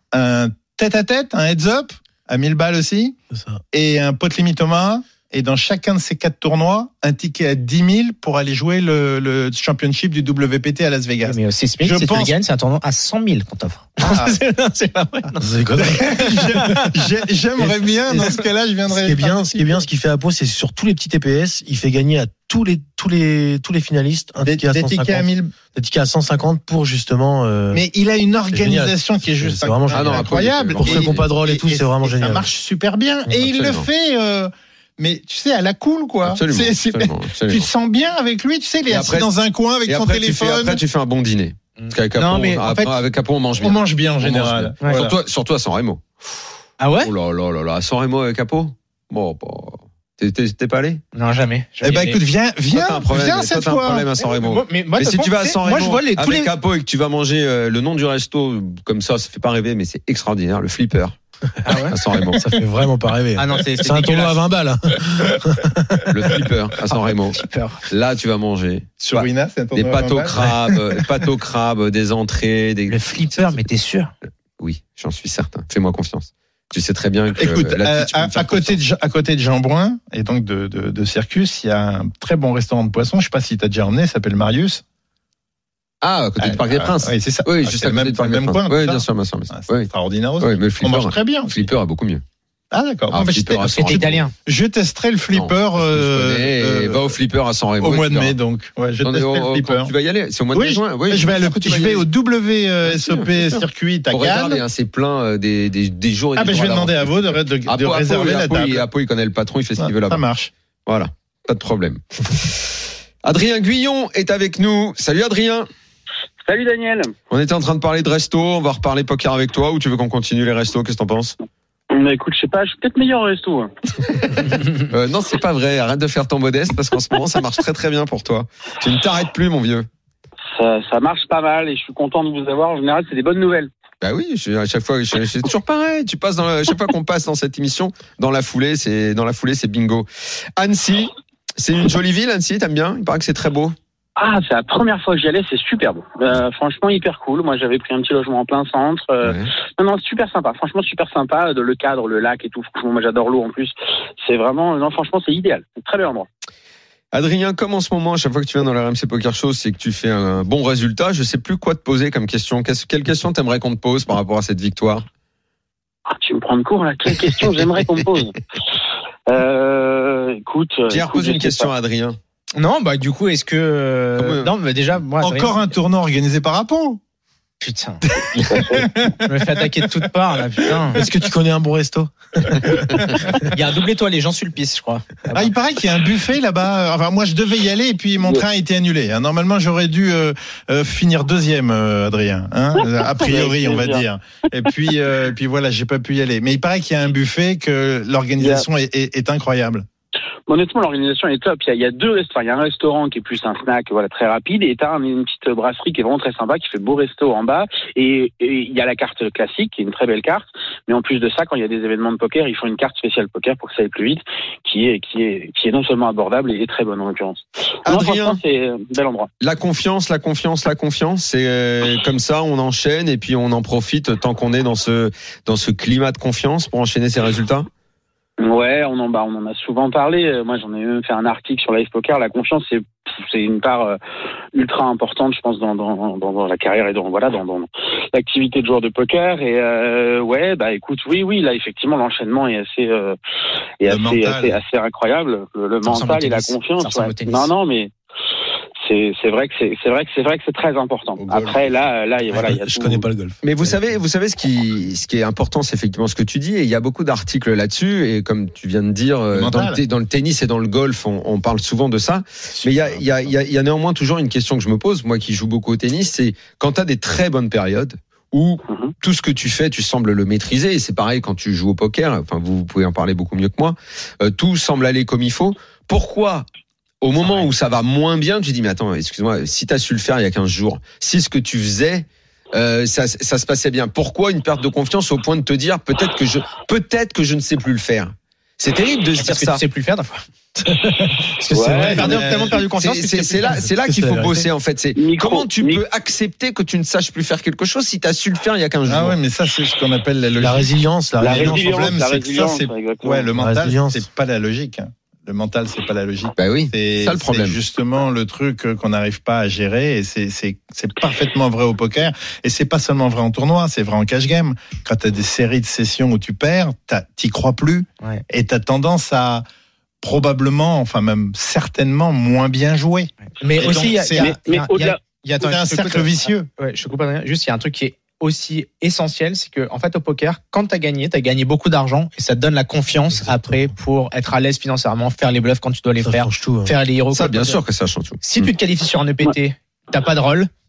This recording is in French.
un tête-à-tête, un Heads Up à 1000 balles aussi, C'est ça. et un pot limit au main. Et dans chacun de ces quatre tournois, un ticket à 10 000 pour aller jouer le, le championship du WPT à Las Vegas. mais euh, c'est Smith, Je si tu le pense- gagnes, c'est un tournoi à 100 000 qu'on t'offre. Ah. Non, c'est pas vrai. non. C'est déconnant. J'ai- J'aimerais bien, dans ce cas-là, je Ce viendrais. qui est bien, ce qui est bien, ce qu'il fait à Pau, c'est sur tous les petits TPS, il fait gagner à tous les tous les tous les finalistes un Des, ticket à des tickets à 150, 1000. des tickets à 150 pour justement. euh, Mais il a une génial. organisation qui est juste C'est vraiment génial. Ah non, incroyable. pour ceux qui n'ont pas de rôle et, tout, Et- c'est vraiment et génial. Ça marche super bien et il le Absolument. fait, euh, mais tu sais, à la cool quoi. Absolument. C'est- c'est- absolument, Tu absolument. te sens bien avec lui, tu sais, il est Et assis après- dans un coin avec Et son après tu, fais, téléphone. Hmm. après, tu fais un bon dîner. Parce qu'avec Capon, Non, mais on- en après, fait, avec Capon, on mange bien. On mange bien en mange général. bien. Voilà. Surtout, surtout à San Remo. Ah ouais Oh là là là là, à San Remo avec Capot Bon, bon. T'es- T'es t'es pas allé Non, jamais. Je vais Eh y ben aller. écoute, viens, Toi, t'as viens, un problème, viens toi, cette t'as un fois. problème à San Remo. Moi- mais moi, mais de si toute tu vas à façon, San moi, je Remo vois les- tous avec les- Capot et que tu vas manger euh, le nom du resto comme ça, ça fait pas rêver, mais c'est extraordinaire. Le flipper Ah ouais à San Remo. Ça fait vraiment pas rêver. Ah non, c'est C'est un tournoi à 20 balles. hein. le flipper à San Remo. Peur. Là, tu vas manger Sur Pas- Ina, c'est un des tournoi à pâtes au 20 balles. crabe, euh, pâtes au crabe, des entrées, des. Le flipper, mais t'es sûr Oui, j'en suis certain. Fais-moi confiance. Tu sais très bien que. Écoute, euh, là-dessus, euh, tu peux à, me faire à côté de, Ja- à côté de Jean Bruin et donc de, de, de Circus, il y a un très bon restaurant de poissons. Je sais pas si t'as déjà emmené, ça s'appelle Marius. Ah, à côté du Parc des Ah, Princes. Oui, c'est ça. Oui, Ah, juste c'est à le côté même, du Parc c'est des le même Princes. coin. Oui, ça bien sûr, bien sûr. bien sûr. Ah, c'est Oui, extraordinaire aussi. oui, mais le On flipper, mange très bien. le aussi. flipper a beaucoup mieux. Ah d'accord. Ah, Bon, bah, flipper j'étais- à San C'était Remo. italien. je testerai le flipper Non, euh, je connais, euh, va au flipper à San Remo. au mois de etc. mai donc. Ouais, je Non, mais testerai au- le au- flipper. Tu vas y aller C'est au mois de Oui, mai, juin. Oui, je vais, à le- tu je vas y vais aller. au WSOP Bien sûr. circuit à Pour Cannes. regarder, hein, c'est plein euh, des, des, des jours. et Ah des ben je jours vais à l'avance. demander à Vaud de, de- de Apo, Apo, réserver il- la Apo, il- table. Ah, Apo, il connaît le patron, il fait ce qu'il veut Ça là-bas. marche. Voilà, pas de problème. Adrien Guyon est avec nous. Salut Adrien. Salut Daniel. On était en train de parler de resto, on va reparler poker avec toi ou tu veux qu'on continue les restos Qu'est-ce que t'en penses Mais écoute, je sais pas, je suis peut-être meilleur au resto. hein. Euh, Non, c'est pas vrai. Arrête de faire ton modeste parce qu'en ce moment ça marche très très bien pour toi. Tu ne t'arrêtes plus, mon vieux. Ça, ça marche pas mal et je suis content de vous avoir. En général, c'est des bonnes nouvelles. Bah oui, je- à chaque fois, je- c'est toujours pareil. Tu passes dans la- à chaque fois qu'on passe dans cette émission, dans la foulée, c'est dans la foulée, c'est bingo. Annecy, c'est une jolie ville. Annecy, t'aimes bien Il paraît que c'est très beau. Ah, c'est la première fois que j'y allais, c'est super beau. Euh, franchement, hyper cool. Moi, j'avais pris un petit logement en plein centre. Euh, Ouais. Non, non, super sympa. Franchement, super sympa. euh, De- Le cadre, le lac et tout. Franchement, moi, j'adore l'eau en plus. C'est vraiment, euh, non, franchement, c'est idéal. C'est un très bel endroit. Adrien, comme en ce moment, à chaque fois que tu viens dans la RMC Poker Show, c'est que tu fais un bon résultat. Je sais plus quoi te poser comme question. Qu'est-ce- Quelle question t'aimerais qu'on te pose par rapport à cette victoire Ah, tu me prends de court là. Quelle question j'aimerais qu'on me pose euh, Écoute. euh, Pierre, écoute, pose je une sais question pas. à Adrien. Non, bah du coup, est-ce que. euh, Comment- Non, mais déjà, moi. Adrien, Encore un tournoi organisé par Apo. Putain. je me fais attaquer de toutes parts, là, putain. Est-ce que tu connais un bon resto Il y a un double étoilé, Jean Sulpice, je crois. Ah, il paraît qu'il y a un buffet là-bas. Enfin, moi, je devais y aller et puis mon train a été annulé. hein. Normalement, j'aurais dû euh, euh, finir deuxième, euh, Adrien. hein, a priori, on va dire. Et puis, euh, et puis voilà, j'ai pas pu y aller. Mais il paraît qu'il y a un buffet que l'organisation est, est- est incroyable. Honnêtement, l'organisation est top. Il y, a, il y a deux restaurants. Il y a un restaurant qui est plus un snack, voilà, très rapide, et t'as un- une petite brasserie qui est vraiment très sympa, qui fait beau resto en bas. Et et il y a la carte classique, qui est une très belle carte. Mais en plus de ça, quand il y a des événements de poker, ils font une carte spéciale poker pour que ça aille plus vite, qui est qui est qui est non seulement abordable et, et très bonne en l'occurrence. Non, Adrien. franchement, c'est un bel endroit. La confiance, la confiance, la confiance. C'est euh, comme ça, on enchaîne et puis on en profite tant qu'on est dans ce dans ce climat de confiance pour enchaîner ses résultats. Ouais, on en, bah, on en a souvent parlé. Euh, Moi, j'en ai même fait un article sur Live Poker. La confiance, c'est c'est une part euh, ultra importante, je pense, dans, dans, dans, dans la carrière et dans voilà, dans, dans l'activité de joueur de poker. Et euh, ouais, bah écoute, oui, oui, là, effectivement, l'enchaînement est assez, euh, est Le assez, mental. assez, assez incroyable. Le, le Ça ressemble mental au et la tennis. Ça confiance. ressemble ouais. au tennis. Non, non, mais c'est c'est vrai que c'est c'est vrai que c'est vrai que c'est très important. Au golf. Après, là, là, et voilà, il y a Je tout- connais pas le golf. Mais vous savez, vous savez ce qui ce qui est important, c'est effectivement ce que tu dis. Et il y a beaucoup d'articles là-dessus. Et comme tu viens de dire, euh, Mental. dans le, té- dans le tennis et dans le golf, on, on parle souvent de ça. Mais il y a, il y, a, il y, a, il y a néanmoins toujours une question que je me pose, moi qui joue beaucoup au tennis, c'est quand tu as des très bonnes périodes où Mhm. tout ce que tu fais, tu sembles le maîtriser, et c'est pareil quand tu joues au poker, enfin vous, vous pouvez en parler beaucoup mieux que moi, euh, tout semble aller comme il faut. Pourquoi au moment où ça va moins bien, tu dis mais attends, excuse-moi, si t'as su le faire il y a 15 jours, si ce que tu faisais euh, ça, ça se passait bien. Pourquoi une perte de confiance au point de te dire peut-être que je peut-être que je ne sais plus le faire. C'est terrible de se dire Ah, Parce que ça. tu sais plus le faire, des fois. Parce que Ouais, c'est vrai. mais- mais- T'as tellement perdu confiance. C'est- que tu C'est sais c'est plus le là, faire. c'est là Parce que qu'il c'est faut la vérité. bosser en fait. C'est Micro, comment tu micro. peux accepter que tu ne saches plus faire quelque chose si tu as su le faire il y a 15 jours. Ah ouais, mais ça, c'est ce qu'on appelle la La logique. résilience, la, La résilience. résilience, problème, la c'est que ça, résilience, c'est- exactement. Ouais, le La mental, résilience. c'est pas la logique. hein. Le mental, c'est pas la logique. Bah oui. C'est ça, le problème. c'est justement le truc euh, qu'on n'arrive pas à gérer et c'est- c'est c'est parfaitement vrai au poker et c'est pas seulement vrai en tournoi, c'est vrai en cash game. Quand t'as des séries de sessions où tu perds, t'as- t'y crois plus Ouais. et t'as tendance à probablement, enfin même certainement moins bien jouer. Mais Et donc, aussi, il y a- c'est- il y a- mais- il y a- il y mais a- au-delà- il y a attends, C'est un je te coupe, cercle euh, vicieux. Ouais, je te coupe Adrien. Juste, il y a un truc qui est aussi essentiel, c'est que en fait au poker, quand t'as gagné, t'as gagné beaucoup d'argent et ça te donne la confiance Exactement. après pour être à l'aise financièrement, faire les bluffs quand tu dois les Ça faire, change tout. hein. faire les héros. Ça, quand bien tu- sûr que ça change tout. Si tu te qualifies sur un EPT, t'as pas de rôle.